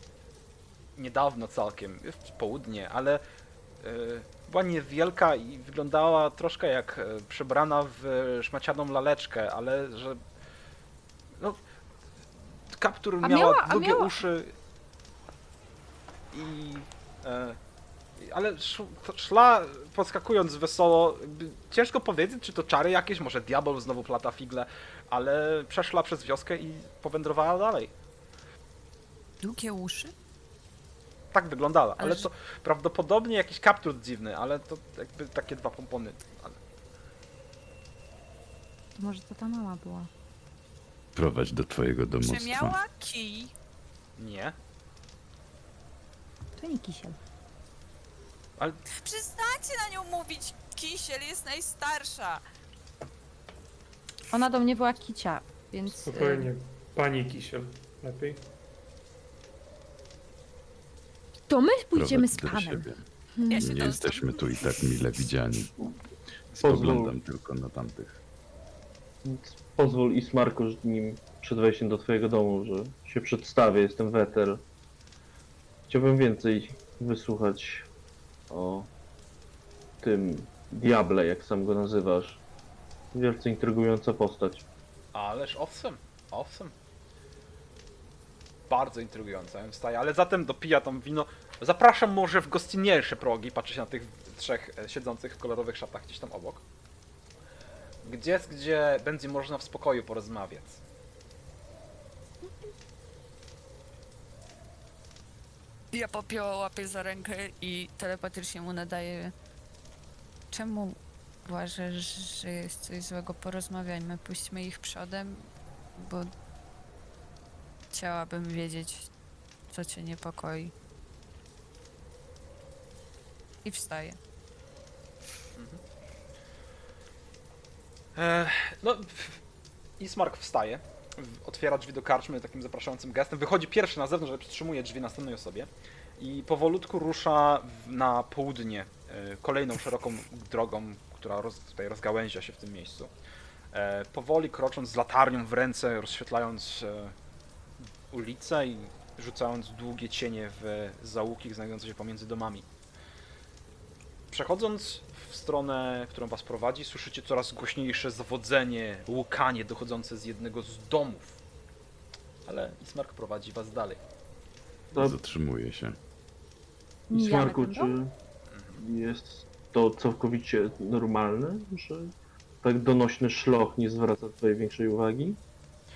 niedawno całkiem, w południe, ale y, była niewielka i wyglądała troszkę jak e, przebrana w szmacianą laleczkę, ale że no kaptur miała, miała- a długie miała- uszy i e, ale sz- to szła podskakując wesoło. Jakby Ciężko powiedzieć, czy to czary jakieś, może diabeł znowu plata figle, ale przeszła przez wioskę i powędrowała dalej. Długie uszy? Tak wyglądała, ale Ale to prawdopodobnie jakiś kaptur dziwny, ale to jakby takie dwa pompony. Ale To może to ta mama była. Prowadź do twojego Czy domostwa. miała kij? nie. To nie kisiel. Przestańcie na nią mówić! Kisiel jest najstarsza! Ona do mnie była kicia, więc... y, Spokojnie. Pani Kisiel. Lepiej? To my pójdziemy z Prowadź do panem. siebie. Ja się Nie tam jesteśmy tu i tak mile widziani. Pozwól. Spoglądam tylko na tamtych. Pozwól Ismarku, nim przed wejściem do twojego domu, że się przedstawię, jestem Weter. Chciałbym więcej wysłuchać o tym diable, jak sam go nazywasz. Wielce intrygująca postać. Ależ owszem, owszem. Bardzo intrygujące, wstaje, ale zatem dopija tam wino. Zapraszam może w gościnniejsze progi, patrzy się na tych trzech e, siedzących w kolorowych szatach gdzieś tam obok. Gdzie gdzie będzie można w spokoju porozmawiać. Ja popięła łapię za rękę i telepatycznie mu nadaję. Czemu uważasz, że jest coś złego? Porozmawiajmy, puśćmy ich przodem, bo chciałabym wiedzieć, co cię niepokoi. I wstaję. No, Ismark wstaje, otwiera drzwi do karczmy takim zapraszającym gestem, wychodzi pierwszy na zewnątrz, ale przytrzymuje drzwi następnej osobie i powolutku rusza na południe e, kolejną szeroką drogą, która roz, tutaj rozgałęzia się w tym miejscu. E, powoli krocząc z latarnią w ręce, rozświetlając e, ulicę i rzucając długie cienie w załuki znajdujące się pomiędzy domami. Przechodząc w stronę, którą was prowadzi, słyszycie coraz głośniejsze zawodzenie, łukanie dochodzące z jednego z domów. Ale Ismark prowadzi was dalej. To- Zatrzymuje się. Ismarku, czy jest to całkowicie normalne, że tak donośny szloch nie zwraca twojej większej uwagi?